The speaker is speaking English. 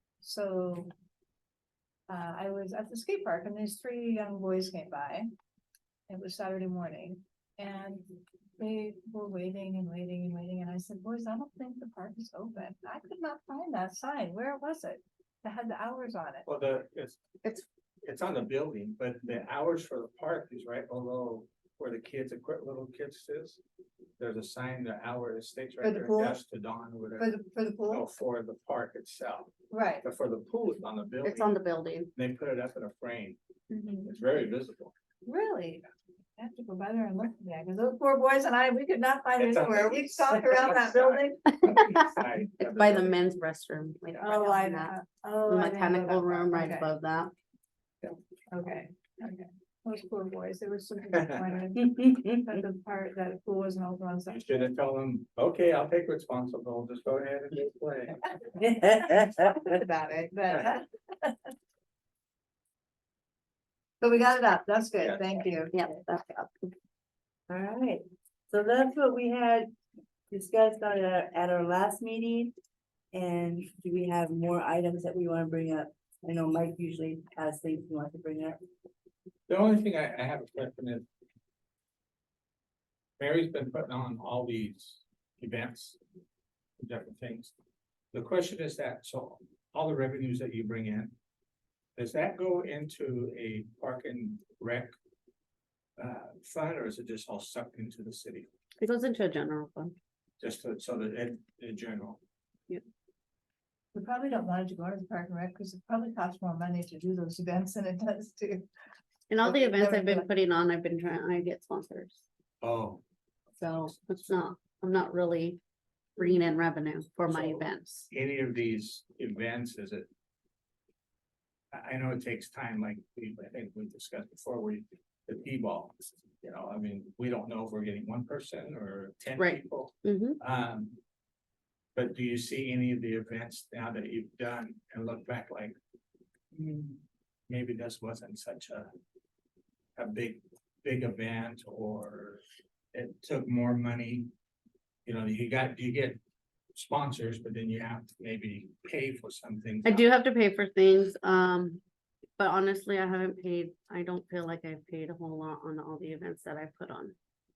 so. Uh, I was at the skate park and these three young boys came by. It was Saturday morning and they were waiting and waiting and waiting. And I said, boys, I don't think the park is open. I could not find that sign. Where was it? That had the hours on it. Well, the, it's, It's- it's, it's on the building, but the hours for the park is right below where the kids, equip little kids is. There's a sign, the hour is states For right the there, pool? dusk to dawn, or For whatever. the, for the No, pool? for the park itself, Right. but for the pool, it's on the building. It's on the building. They put it up in a frame. Mm-hmm. It's very visible. Really? I have to go by there and look at that, because those poor boys and I, we could not find it It's on anywhere. the We stalked around that outside. building. Inside of It's by the building. men's restroom. like, right Oh, on I, that oh. I didn't know Mechanical that. room right Okay, above that. Okay, okay. Those poor boys, they were so disappointed that the part, that the pool wasn't open on You Sunday. should have told them, okay, I'll take responsible, just go ahead and just play. Good about it, but. But we got it up. That's good. Yeah. Thank you. Yep, that's up. All right, so that's what we had discussed on our, at our last meeting. And do we have more items that we wanna bring up? I know Mike usually has things he wants to bring up. The only thing I, I have a question is. Mary's been putting on all these events, different things. The question is that, so all the revenues that you bring in. Does that go into a park and rec? Uh, fund, or is it just all sucked into the city, It goes into a general fund. just to- so that in, in general? We probably don't want it to go to the park and rec because it probably costs more money to do those events than it does to. And all the Okay, events never I've been mind. putting on, I've been trying, I get sponsors. Oh, So it's not, I'm not really bringing in revenue for my So- events. any of these events, is it? I, I know it takes time, like we, I think we discussed before, we, the P-ball, you know, I mean, we don't know if we're getting one person or ten Right. people. hmm Um. But do you see any of the events now that you've done and look back like? "Hmm, Maybe this wasn't such a. A big, big event or it took more money. You know, you got, you get sponsors, but then you have to maybe pay for something. I do have to pay for things, um, but honestly, I haven't paid, I don't feel like I've paid a whole lot on all the events that I put on.